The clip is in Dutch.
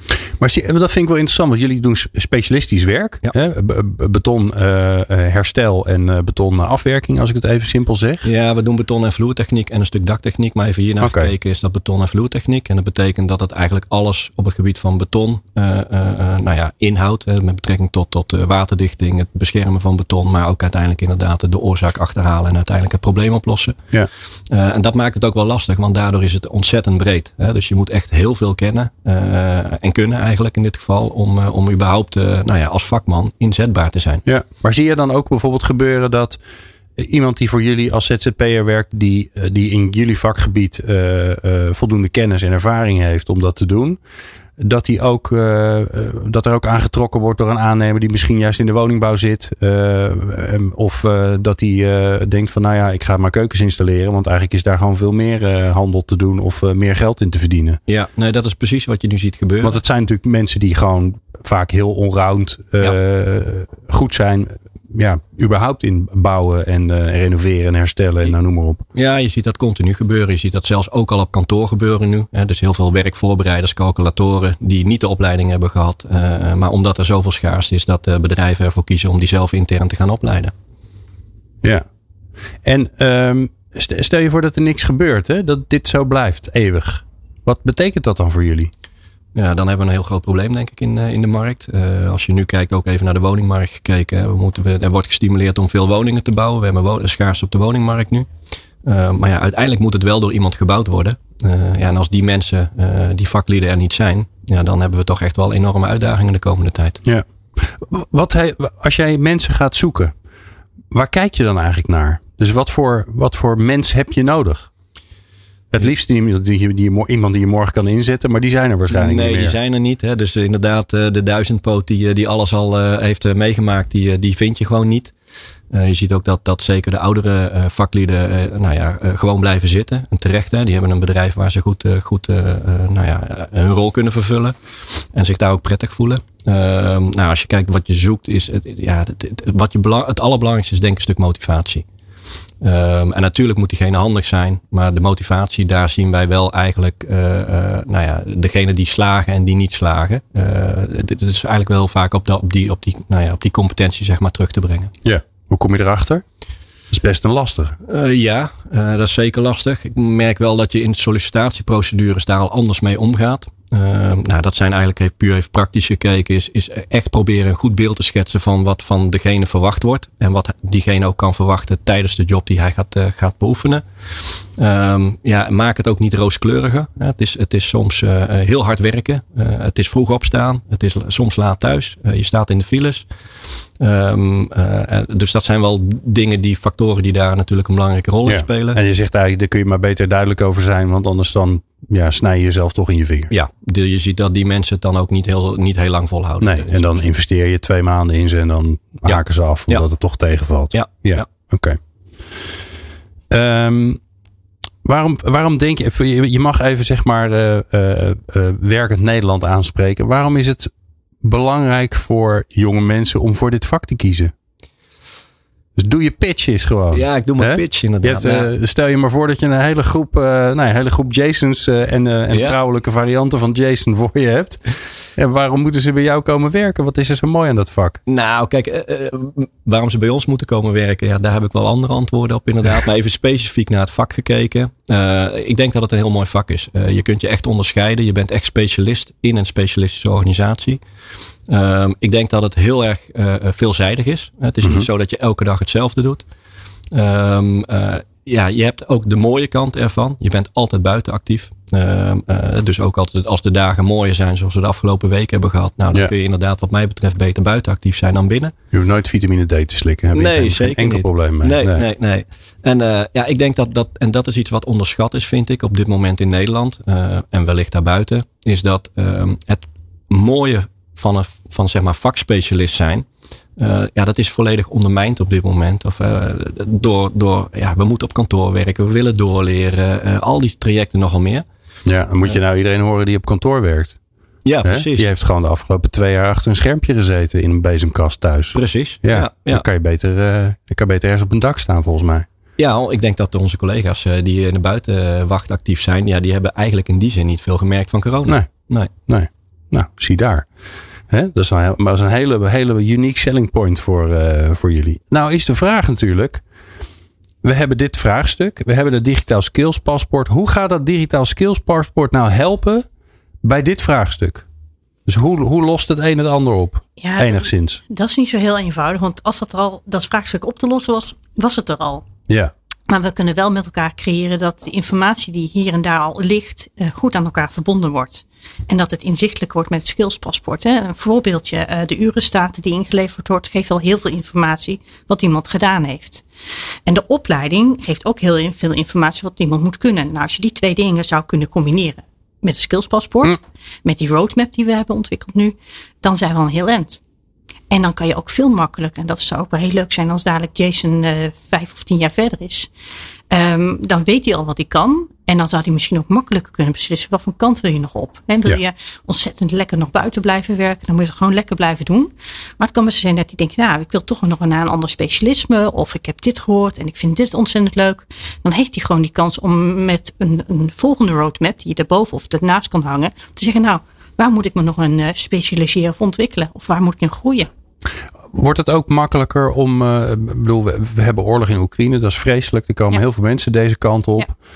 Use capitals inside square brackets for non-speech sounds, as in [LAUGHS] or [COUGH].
Maar dat vind ik wel interessant, want jullie doen specialistisch werk. Ja. Hè? Be- be- Beton eh, eh, herstel en eh, beton afwerking, als ik het even simpel zeg. Ja, we doen beton- en vloertechniek en een stuk daktechniek. Maar even hier naar Oké. gekeken is dat beton- en vloertechniek. En dat betekent dat het eigenlijk alles op het gebied van beton nou ja, inhoudt. Met betrekking tot, tot waterdichting, het beschermen van beton. Maar ook uiteindelijk inderdaad de oorzaak achterhalen en uiteindelijk het probleem oplossen. Ja. En dat maakt het ook wel lastig, want daardoor is het ontzettend breed. Hè? Dus je moet echt heel veel kennen en kunnen eigenlijk in dit geval om, eh, om überhaupt eh, nou ja, als vakman inzetbaar te zijn. Ja. Maar zie je dan ook bijvoorbeeld gebeuren dat eh, iemand die voor jullie als ZZP'er werkt, die, die in jullie vakgebied voldoende kennis en ervaring heeft om dat te doen, dat, die ook, eh, dat er ook aangetrokken wordt door een aannemer die misschien juist in de woningbouw zit. eh, of dat die eh, denkt van nou ja, ik ga maar keukens installeren, want eigenlijk is daar gewoon veel meer handel te doen of meer geld in te verdienen. Ja, nee, dat is precies wat je nu ziet gebeuren. Want het zijn natuurlijk mensen die gewoon vaak heel onround eh, goed zijn. Ja, überhaupt in bouwen en eh, renoveren en herstellen en nou noem maar op. Ja, je ziet dat continu gebeuren. Je ziet dat zelfs ook al op kantoor gebeuren nu. Hè. Dus heel veel werkvoorbereiders, calculatoren die niet de opleiding hebben gehad. eh, maar omdat er zoveel schaarste is dat eh, bedrijven ervoor kiezen om die zelf intern te gaan opleiden. Ja. En ehm, st- stel je voor dat er niks gebeurt, hè? dat dit zo blijft, eeuwig. Wat betekent dat dan voor jullie? Ja, dan hebben we een heel groot probleem denk ik in, eh, in de markt. Eh, als je nu kijkt, ook even naar de woningmarkt gekeken. We moeten, we, er wordt gestimuleerd om veel woningen te bouwen. We hebben schaarste op de woningmarkt nu. Eh, maar ja, uiteindelijk moet het wel door iemand gebouwd worden. Ja, en als die mensen, die vaklieden er niet zijn, ja, dan hebben we toch echt wel enorme uitdagingen de komende tijd. Ja. Wat hij, als jij mensen gaat zoeken, waar kijk je dan eigenlijk naar? Dus wat voor, wat voor mens heb je nodig? Het liefst iemand die, die, mo- iemand die je morgen kan inzetten, maar die zijn er waarschijnlijk nee, niet meer. die zijn er niet. Hè. Dus eh, inderdaad, eh, de duizendpoot die, eh, die alles al heeft meegemaakt, die, die vind je gewoon niet. Je ziet ook dat, dat zeker de oudere vaklieden nou ja, gewoon blijven zitten. En terecht, hè. die hebben een bedrijf waar ze goed, goed nou ja, hun rol kunnen vervullen. En zich daar ook prettig voelen. Ehm, nou, als je kijkt wat je zoekt, is het, ja, het, het- wat je belang, het allerbelangrijkste is denk ik een stuk motivatie. Ehm, en natuurlijk moet diegene handig zijn, maar de motivatie, daar zien wij wel eigenlijk, eh, eh, nou ja, degene die slagen en die niet slagen. eh, dit is eigenlijk wel vaak op, de, op, die, op, die, nou ja, op die competentie zeg maar terug te brengen. Ja. Hoe kom je erachter? Dat is best een lastige. Eh, ja, dat is zeker lastig. Ik merk wel dat je in sollicitatieprocedures daar al anders mee omgaat. Eh, nou, dat zijn eigenlijk puur even praktisch gekeken. Is, is echt proberen een goed beeld te schetsen van wat van degene verwacht wordt. En wat diegene ook kan verwachten tijdens de job die hij gaat, eh, gaat beoefenen. Ehm, ja, maak het ook niet rooskleuriger. Het is, het is soms eh, heel hard werken. Eh, het is vroeg opstaan. Het is soms laat thuis. Eh, je staat in de files. Ehm, eh, dus dat zijn wel dingen die factoren die daar natuurlijk een belangrijke rol in Ja. spelen. En je zegt eigenlijk, daar kun je maar beter duidelijk over zijn, want anders dan ja, snij je jezelf toch in je vinger. Ja, je ziet dat die mensen het dan ook niet heel, niet heel lang volhouden. Nee, en dan investeer je twee maanden in ze en dan Ja. haken ze af omdat Ja. het toch tegenvalt. Ja, ja. ja. oké. Ehm, waarom, waarom denk je, je je mag even zeg maar eh, eh, eh, werkend Nederland aanspreken. Waarom is het belangrijk voor jonge mensen om voor dit vak te kiezen? Dus doe je pitches gewoon. Ja, ik doe mijn pitch Je inderdaad. hebt, eh, stel je maar voor dat je een hele groep, eh, nou, een hele groep Jasons eh, en, en Ja. vrouwelijke varianten van Jason voor je hebt. [LAUGHS] En waarom moeten ze bij jou komen werken? Wat is er zo mooi aan dat vak? Nou, kijk, waarom ze bij ons moeten komen werken, ja, daar heb ik wel andere antwoorden op inderdaad. [LAUGHS] Maar even specifiek naar het vak gekeken. Ik denk dat het een heel mooi vak is. Je kunt je echt onderscheiden. Je bent echt specialist in een specialistische organisatie. Ehm, ik denk dat het heel erg eh, eh, veelzijdig is. Het is Mhm. niet zo dat je elke dag hetzelfde doet. Ehm, eh, ja, je hebt ook de mooie kant ervan. Je bent altijd buiten actief. Ehm, eh, dus ook altijd als de dagen mooier zijn, zoals we de afgelopen week hebben gehad. Nou, dan Ja. kun je inderdaad, wat mij betreft, beter buiten actief zijn dan binnen. Je hoeft nooit vitamine D te slikken. Heb je Nee, geen, geen zeker enkel niet. probleem mee. Nee, nee, nee. En ja, ik denk dat dat, en dat is iets wat onderschat is, vind ik, op dit moment in Nederland. en wellicht daarbuiten. Is dat het mooie van een van, zeg maar, vakspecialist zijn. eh, ja, dat is volledig ondermijnd op dit moment. Of, eh, door, door, ja, we moeten op kantoor werken, we willen doorleren. eh, al die trajecten nogal meer. Ja, dan moet je nou iedereen horen die op kantoor werkt. Ja, Hè? precies. Die heeft gewoon de afgelopen twee jaar achter een schermpje gezeten in een bezemkast thuis. Precies. Ja, Ja, Dan, kan je beter, dan kan je beter ergens op een dak staan volgens mij. Ja, ik denk dat onze collega's die in de buitenwacht actief zijn, ja, die hebben eigenlijk in die zin niet veel gemerkt van corona. Nee, Nee. nee. Nou, zie daar. Dat is een, heel- maar dat is een hele, hele unique selling point voor, eh, voor jullie. Nou is de vraag natuurlijk. We hebben dit vraagstuk. We hebben het digitaal skills paspoort. Hoe gaat dat digitaal skills paspoort nou helpen bij dit vraagstuk? Dus hoe, hoe lost het een het ander op? Ja, Enigszins. Dat is niet zo heel eenvoudig, want als dat er al, dat vraagstuk op te lossen was, was het er al. Ja. Maar we kunnen wel met elkaar creëren dat de informatie die hier en daar al ligt, eh, goed aan elkaar verbonden wordt. En dat het inzichtelijk wordt met het skillspaspoort. Hè. Een voorbeeldje, eh, de urenstaten die ingeleverd wordt, geeft al heel veel informatie wat iemand gedaan heeft. En de opleiding geeft ook heel veel informatie wat iemand moet kunnen. Nou, als je die twee dingen zou kunnen combineren met het skillspaspoort, met die roadmap die we hebben ontwikkeld nu, dan zijn we al een heel eind. En dan kan je ook veel makkelijker, en dat zou ook wel heel leuk zijn als dadelijk Jason eh, vijf of tien jaar verder is. Ehm, dan weet hij al wat hij kan. En dan zou hij misschien ook makkelijker kunnen beslissen wat voor kant wil je nog op. En wil Ja. je ontzettend lekker nog buiten blijven werken, dan moet je het gewoon lekker blijven doen. Maar het kan best zijn dat hij denkt, nou, ik wil toch nog naar een ander specialisme. Of ik heb dit gehoord en ik vind dit ontzettend leuk. Dan heeft hij gewoon die kans om met een, een volgende roadmap, die je erboven of ernaast kan hangen, te zeggen, nou, waar moet ik me nog een eh, specialiseren of ontwikkelen? Of waar moet ik in groeien? Wordt het ook makkelijker om. eh, bedoel, we, we hebben oorlog in Oekraïne, dat is vreselijk. Er komen Ja. heel veel mensen deze kant op.